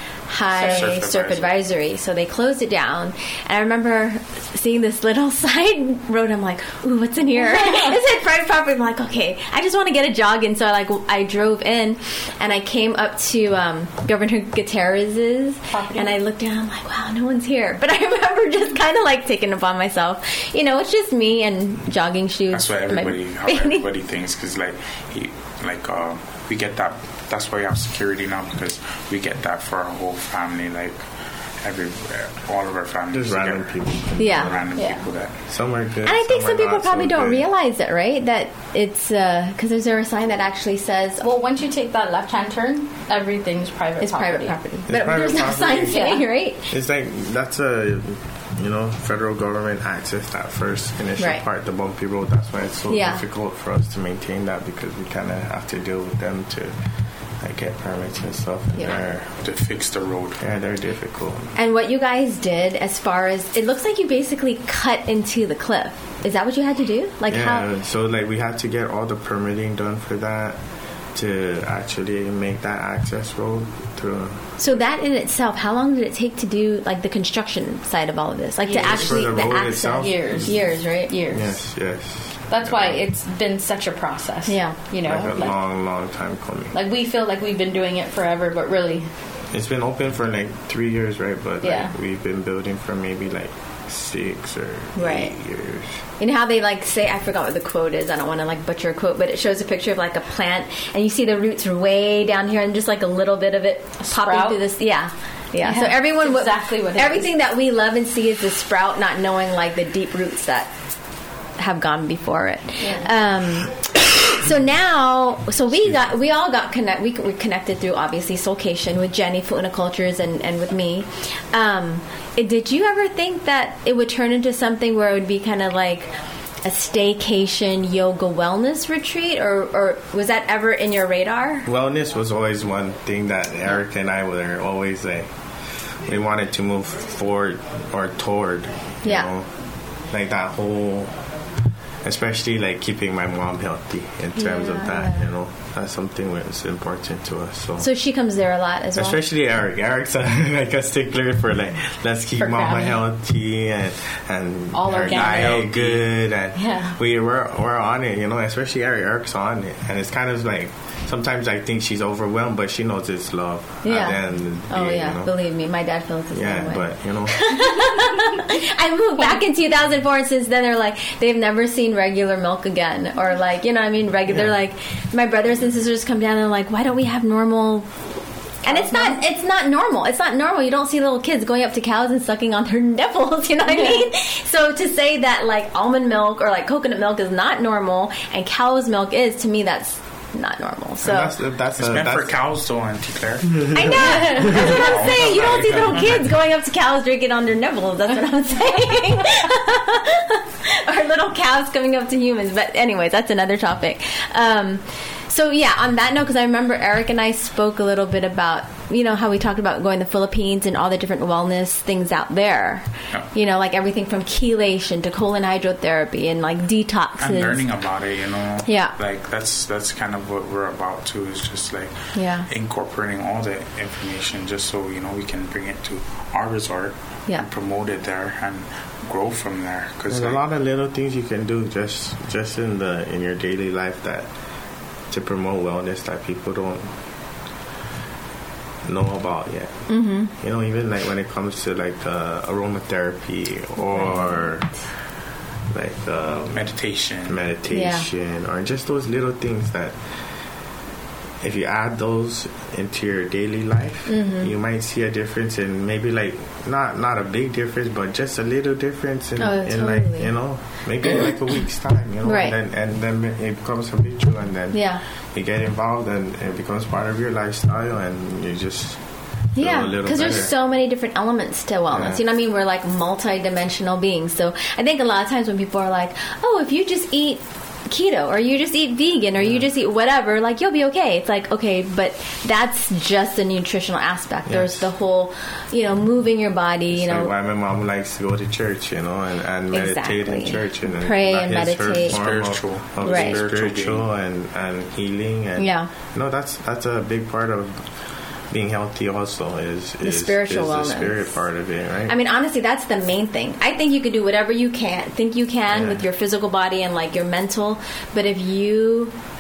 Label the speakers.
Speaker 1: High surf,
Speaker 2: Surf
Speaker 1: advisory.
Speaker 2: advisory.
Speaker 1: so they closed it down. And I remember seeing this little side road. I'm like, "Ooh, what's in here?" it said private property. I'm like, "Okay, I just want to get a jog in." So I like, w- I drove in, and I came up to um, Governor Gutierrez's,
Speaker 3: Property.
Speaker 1: and I looked down. I'm like, "Wow, no one's here." But I remember just kind of like taking it upon myself. You know, it's just me and jogging shoes.
Speaker 2: That's what
Speaker 1: my-
Speaker 2: everybody how everybody thinks because like he, like um, we get that. That's why we have security now because we get that for our whole family. Like every uh, all of our
Speaker 4: There's
Speaker 2: families.
Speaker 4: random
Speaker 2: together.
Speaker 4: people. Uh,
Speaker 1: Yeah.
Speaker 2: Random
Speaker 3: Yeah.
Speaker 2: people that.
Speaker 4: Some are good.
Speaker 1: And I think
Speaker 4: are
Speaker 1: some people
Speaker 4: not so
Speaker 1: probably don't
Speaker 4: good.
Speaker 1: realize it, right? That it's because is there a sign that actually says
Speaker 3: well, once you take that left hand turn, everything's private
Speaker 1: it's private
Speaker 3: property.
Speaker 1: property?
Speaker 4: It's
Speaker 1: but
Speaker 4: private
Speaker 1: there's no sign
Speaker 4: property.
Speaker 1: saying,
Speaker 3: Yeah.
Speaker 1: right?
Speaker 4: It's like that's a you know federal government access that first initial
Speaker 1: Right.
Speaker 4: part, the bumpy road. That's why it's so
Speaker 1: Yeah.
Speaker 4: difficult for us to maintain that because we kind of have to deal with them to like, get permits and stuff. And
Speaker 1: Yeah.
Speaker 4: They're
Speaker 2: to fix the road.
Speaker 4: yeah, they're difficult.
Speaker 1: And what you guys did, as far as it looks like you basically cut into the cliff. Is that what you had to do? Like
Speaker 4: Yeah,
Speaker 1: how?
Speaker 4: so like we have to get all the permitting done for that to actually make that access road through.
Speaker 1: So that in itself, how long did it take to do like the construction side of all of this, like
Speaker 3: Years.
Speaker 1: to
Speaker 3: For
Speaker 1: actually
Speaker 4: the road
Speaker 1: access?
Speaker 4: itself?
Speaker 3: Years.
Speaker 1: years, right?
Speaker 3: Years.
Speaker 4: Yes, yes.
Speaker 3: That's why it's been such a process.
Speaker 1: Yeah.
Speaker 3: You know,
Speaker 4: Like a
Speaker 3: like-
Speaker 4: long, long time coming.
Speaker 3: like we feel like we've been doing it forever, but really,
Speaker 4: It's been open for like three years, right? But
Speaker 3: Yeah.
Speaker 4: like, we've been building for maybe like six or
Speaker 1: Right.
Speaker 4: eight years.
Speaker 1: You know how they like say I forgot what the quote is. I don't want to like butcher a quote, but it shows a picture of like a plant, and you see the roots are way down here, and just like a little bit of it popping
Speaker 3: sprout?
Speaker 1: through this. Yeah, yeah.
Speaker 3: Yeah,
Speaker 1: so everyone
Speaker 3: it's
Speaker 1: would-
Speaker 3: exactly what it
Speaker 1: everything that we love and see is the sprout, not knowing like the deep roots that have gone before it.
Speaker 3: Yeah.
Speaker 1: Um, so now, so we got we all got connect we, we connected through obviously Soulcation with Jenny Futuna Cultures and and with me. Um, it- did you ever think that it would turn into something where it would be kind of like a staycation yoga wellness retreat, or or was that ever in your radar?
Speaker 4: Wellness was always one thing that Eric and I were always like we wanted to move forward or toward. You
Speaker 1: Yeah.
Speaker 4: Know? Like that whole especially like keeping my mom healthy in terms of that, you know. That's something that's important to us. So,
Speaker 1: So she comes there a lot as well.
Speaker 4: especially Eric. Eric's a, like a stickler for like let's keep
Speaker 3: For
Speaker 4: mama
Speaker 3: gravity.
Speaker 4: healthy and and
Speaker 3: All
Speaker 4: her
Speaker 3: organic.
Speaker 4: diet good and
Speaker 3: Yeah.
Speaker 4: we we're we're on it, you know, especially Eric Eric's on it. And it's kind of like sometimes I think she's overwhelmed but she knows it's love. at
Speaker 1: Yeah.
Speaker 4: the end of the
Speaker 1: Oh
Speaker 4: day,
Speaker 1: yeah,
Speaker 4: you know?
Speaker 1: believe me, my dad feels the same
Speaker 4: Yeah,
Speaker 1: way.
Speaker 4: but you know,
Speaker 1: I moved back in 2004, and since then they're like they've never seen regular milk again, or like you know what I mean regular. They're
Speaker 4: Yeah.
Speaker 1: like my brothers and sisters come down and they're like, why don't we have normal? And it's not it's not normal. It's not normal. You don't see little kids going up to cows and sucking on their nipples. You know what I mean? So to say that like almond milk or like coconut milk is not normal, and cow's milk is to me that's not normal. So
Speaker 4: that's that's
Speaker 2: It's
Speaker 4: a,
Speaker 2: meant for
Speaker 4: that's
Speaker 2: cows, though, Auntie Claire.
Speaker 1: I know. That's what
Speaker 2: Oh
Speaker 1: I'm saying. You don't see little kids going up to cows drinking on their nipples. That's what I'm saying. or little cows coming up to humans. But anyways, that's another topic. Um, so yeah, on that note, because I remember Eric and I spoke a little bit about you know how we talked about going to the Philippines and all the different wellness things out there.
Speaker 2: Yeah.
Speaker 1: You know, like everything from chelation to colon hydrotherapy and like detoxes.
Speaker 2: I'm learning about it, you know.
Speaker 1: Yeah.
Speaker 2: Like that's that's kind of what we're about too. Is just like
Speaker 1: Yeah.
Speaker 2: incorporating all the information, just so you know we can bring it to our resort,
Speaker 1: Yeah.
Speaker 2: and promote it there and grow from there. Because
Speaker 4: there's a lot of little things you can do just just in the in your daily life that to promote wellness that people don't know about yet. Mm-hmm. You know, even like when it comes to like uh, aromatherapy or like um,
Speaker 2: meditation.
Speaker 4: meditation or just those little things that if you add those into your daily life
Speaker 1: Mm-hmm.
Speaker 4: you might see a difference in maybe like not not a big difference but just a little difference in,
Speaker 1: Oh,
Speaker 4: in like
Speaker 1: totally.
Speaker 4: you know maybe in like a week's time you know
Speaker 1: Right.
Speaker 4: and, then, and then it becomes habitual and then
Speaker 1: Yeah.
Speaker 4: you get involved and it becomes part of your lifestyle and you just feel a
Speaker 1: Yeah,
Speaker 4: little
Speaker 1: because there's
Speaker 4: better.
Speaker 1: so many different elements to wellness.
Speaker 4: Yeah.
Speaker 1: You know what I mean? We're like multi-dimensional beings. So I think a lot of times when people are like, "Oh, if you just eat keto or you just eat vegan or you just eat whatever, like you'll be okay." It's like, "Okay, but that's just the nutritional aspect. There's
Speaker 4: Yes.
Speaker 1: the whole, you know, moving your body, you
Speaker 4: like
Speaker 1: know,
Speaker 4: why my mom likes to go to church, you know, and, and meditate
Speaker 1: Exactly.
Speaker 4: in church and
Speaker 1: Pray
Speaker 4: that
Speaker 1: and
Speaker 4: is her
Speaker 1: meditate.
Speaker 4: form of-
Speaker 2: Spiritual.
Speaker 4: of
Speaker 1: Right.
Speaker 2: Spiritual
Speaker 4: spiritual and, and healing and
Speaker 1: Yeah.
Speaker 4: No, that's that's a big part of being healthy. Also, is the is,
Speaker 1: spiritual
Speaker 4: is
Speaker 1: wellness.
Speaker 4: the spirit part of it, right?
Speaker 1: I mean, honestly, that's the main thing. I think you can do whatever you can, think you can
Speaker 4: Yeah.
Speaker 1: with your physical body and like your mental. But if you